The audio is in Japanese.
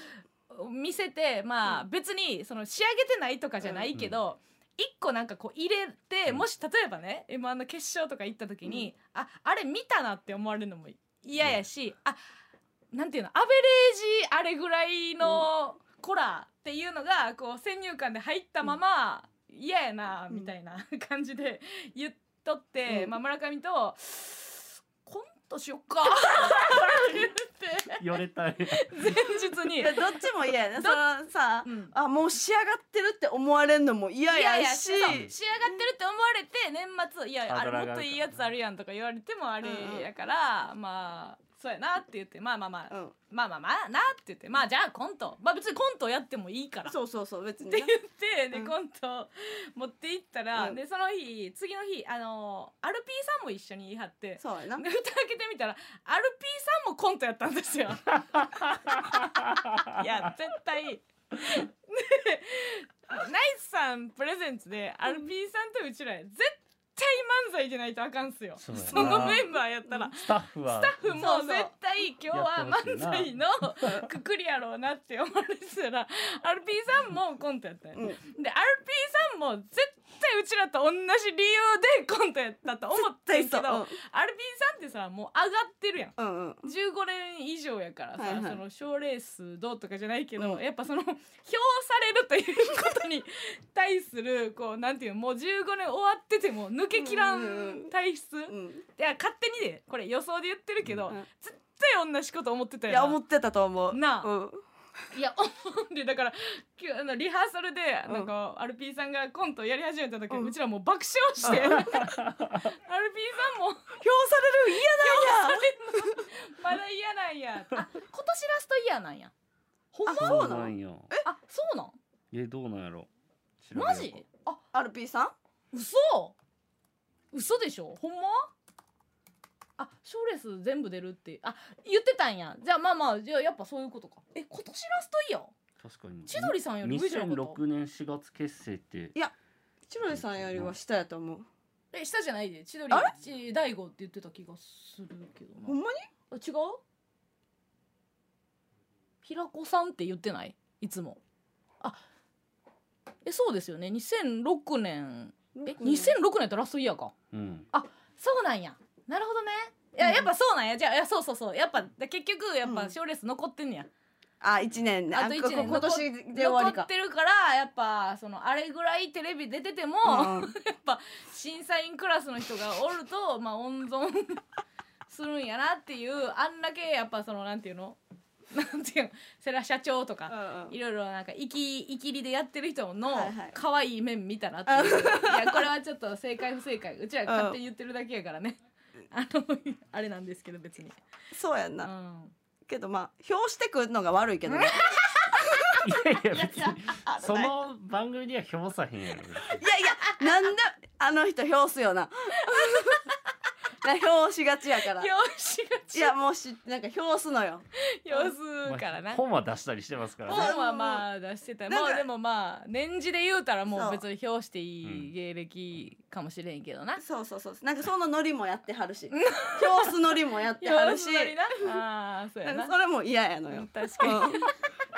見せてまあ、別にその仕上げてないとかじゃないけど、一個なんかこう入れて、うん。もし例えばね m 1の決勝とか行った時に、ああれ見たなって思われるのも嫌やし、あなんていうのアベレージあれぐらいのコラっていうのがこう先入観で入ったまま嫌やなみたいな感じで言っとって、うん。まあ、村上と「コントしよっか」言ってよれたい。前日に。いやどっちも嫌やね。そのさうん。あもう仕上がってるって思われんのも嫌いやいややし仕上がってるって思われて年末「いやあれもっといいやつあるやん」とか言われてもあれやから、まあそうやなって言ってまあまあまあ、うん。まあまあまあなって言ってまあじゃあコント。まあ別にコントやってもいいから。そうそうそう別にってな言ってで、うん。コント持って行ったら、うん。でその日次の日あのアルピーさんも一緒に言い張ってそうやな。で蓋開けてみたらアルピーさんもコントやったんですよ。いや絶対。でナイツさんプレゼンツでアルピーさんとうちら絶対漫才じゃないとあかんっすよ。そのメンバーやったら。スタッフは。スタッフも絶対今日は漫才のくくりやろうなって思われてたらアルピーさんもコントやったんや。うん。でアルピーさんも絶対うちらと同じ理由でコントやったと思ってんけど、うアルピーさんってさもう上がってるやん。うんうん。うん15年以上やからさ、はいはい。その賞レースどうとかじゃないけど、うん。やっぱその評されるということに対するこうなんていうのもう15年終わってても抜けきらうん体質、いうんや勝手にでこれ予想で言ってるけど、うん絶対同じこと思ってたいよなや思ってたと思う。なあ。うんいやでだから今日あのリハーサルでうんなん。か、アルピーさんがコントやり始めた時、ううんちらもう爆笑してアルピーさんも評される嫌なんや。まだ嫌なんや。あ今年ラストイヤーなんや。ほんま？あそうなんや。あそうなん？えどうなんやろ？マジ？あアルピーさん？嘘。嘘でしょ？ほんま？あ賞レース全部出るってあ言ってたんや。じゃあまあまあじゃあやっぱそういうことか。え今年ラストイヤー？確かに。千鳥さんより上じゃなかった？2006年4月結成って。千鳥さんよりは下やと思う。え下じゃないで。千鳥大悟って言ってた気がするけどな。ほんまに？あ違う？平子さんって言ってない？いつも。あえそうですよね。2006年。え2006年。ってラストイヤーか。うん。そうなんやなるほどね。いややっぱそうなんや。じゃあいやそうそうそう。やっぱで結局やっうん。ぱ賞レース残ってんねや、あ一年。ねあと一年。こ今年で終わりか。残ってるからやっぱそのあれぐらいテレビ出てても、うん。やっぱ審査員クラスの人がおるとまあ温存 するんやなっていうあんだけやっぱそのなんていうの？なんていうの？世良社長とか、うんうん。いろいろなんか生き生きりでやってる人のはいはい。可愛い面見たなっていう、いやこれはちょっと正解不正解うちらが勝手に言ってるだけやからね、あのあれなんですけど別に、うそうやんな、ん、けどまあ表してくんのが悪いけどね。いやいや別にあその番組には評さへんやろ。いやいやなんであの人表すよなな表しがちやから。表紙がいやもうしなんか表すのよ。表すからな、まあ本は出したりしてますからね。本はまあ出してた。なんかまあでもまあ年次で言うたらもそう。う別に表していうんい芸歴かもしれんけどな、そうそうそう。なんかそのノリもやってはるし。表すノリもやってはるし。表すなりな。あーそうやな。なんかそれも嫌やのよ。うん確かに、うん。なんで